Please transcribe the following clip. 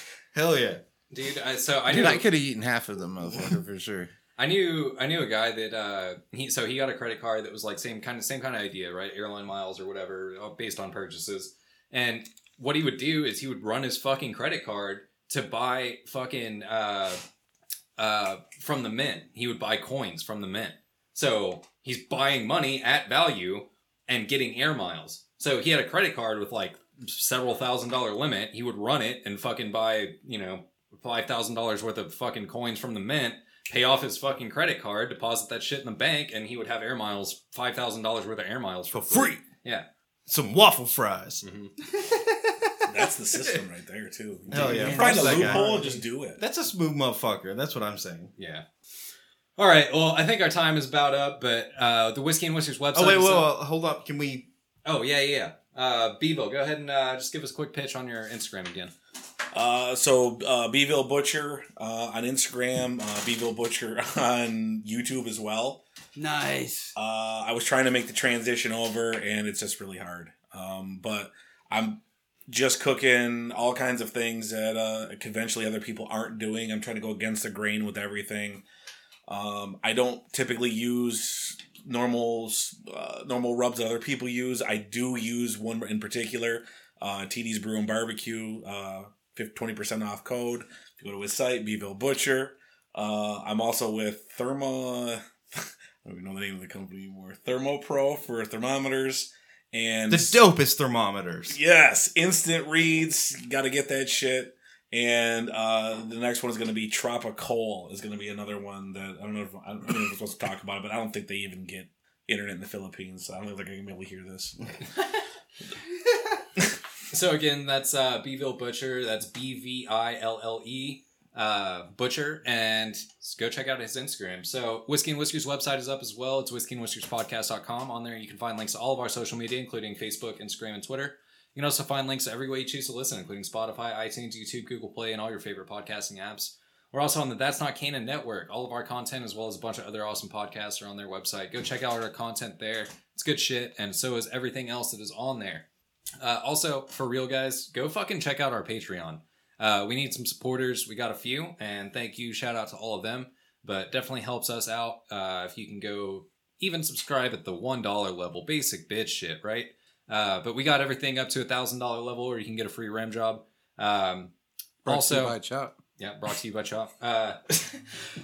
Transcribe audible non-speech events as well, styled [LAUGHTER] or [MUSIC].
Hell yeah! Dude, I, so I Dude, knew I could have eaten half of them, motherfucker, for sure. I knew I knew a guy that uh he so he got a credit card that was like same kind of same kind of idea, right? Airline miles or whatever, uh, based on purchases. And what he would do is he would run his fucking credit card to buy fucking uh uh from the mint. He would buy coins from the mint. So he's buying money at value and getting air miles. So he had a credit card with like several thousand dollar limit. He would run it and fucking buy, you know, five thousand dollars worth of fucking coins from the mint pay off his fucking credit card, deposit that shit in the bank, and he would have air miles, five thousand dollars worth of air miles for, For free, Yeah. some waffle fries. Mhm. That's the system right there, too. [LAUGHS] Hell yeah. Find a Fuck that guy. loophole and just do it. That's a smooth motherfucker. That's what I'm saying. Yeah. All right. Well, I think our time is about up, but uh, the whiskey and whiskers website. oh wait, is whoa, up- whoa, hold up. Can we? Oh yeah, yeah. yeah. Uh, Bevo, go ahead and uh, just give us a quick pitch on your Instagram again. Uh, so, uh, Beeville Butcher uh, on Instagram, uh, Beeville Butcher [LAUGHS] on YouTube as well. Nice. Uh, I was trying to make the transition over, and it's just really hard. Um, but I'm just cooking all kinds of things that uh, conventionally other people aren't doing. I'm trying to go against the grain with everything. Um, I don't typically use normal uh, normal rubs that other people use. I do use one in particular, uh, TD's Brew and Barbecue, uh, twenty percent off code. If you go to his site, Beeville Butcher. Uh, I'm also with Therma. [LAUGHS] I don't even know the name of the company anymore. ThermoPro for thermometers and The dopest thermometers. Yes, instant reads. Got to get that shit. And uh, the next one is going to be Tropicole. Is going to be another one that I don't know. If, I don't know if I'm supposed to talk about it, but I don't think they even get internet in the Philippines. So I don't think they're going to be able to hear this. So again, that's uh, Beeville Butcher. That's B V I L L E uh, Butcher, and go check out his Instagram. So Whiskey and Whiskers website is up as well. It's whiskeyandwhiskerspodcast.com. On there, you can find links to all of our social media, including Facebook, Instagram, and Twitter. You can also find links to every way you choose to listen, including Spotify, iTunes, YouTube, Google Play, and all your favorite podcasting apps. We're also on the That's Not Canon Network. All of our content, as well as a bunch of other awesome podcasts, are on their website. Go check out our content there. It's good shit, and so is everything else that is on there. Uh, also, for real, guys, go fucking check out our Patreon. Uh, we need some supporters. We got a few, and thank you. Shout out to all of them. But definitely helps us out uh, if you can go even subscribe at the $1 level. Basic bitch shit, right? Uh, but we got everything up to a $1,000 level, or you can get a free RAM job. Um, Brought to you also, by Chop. Yeah, brought to you by Chop. Uh,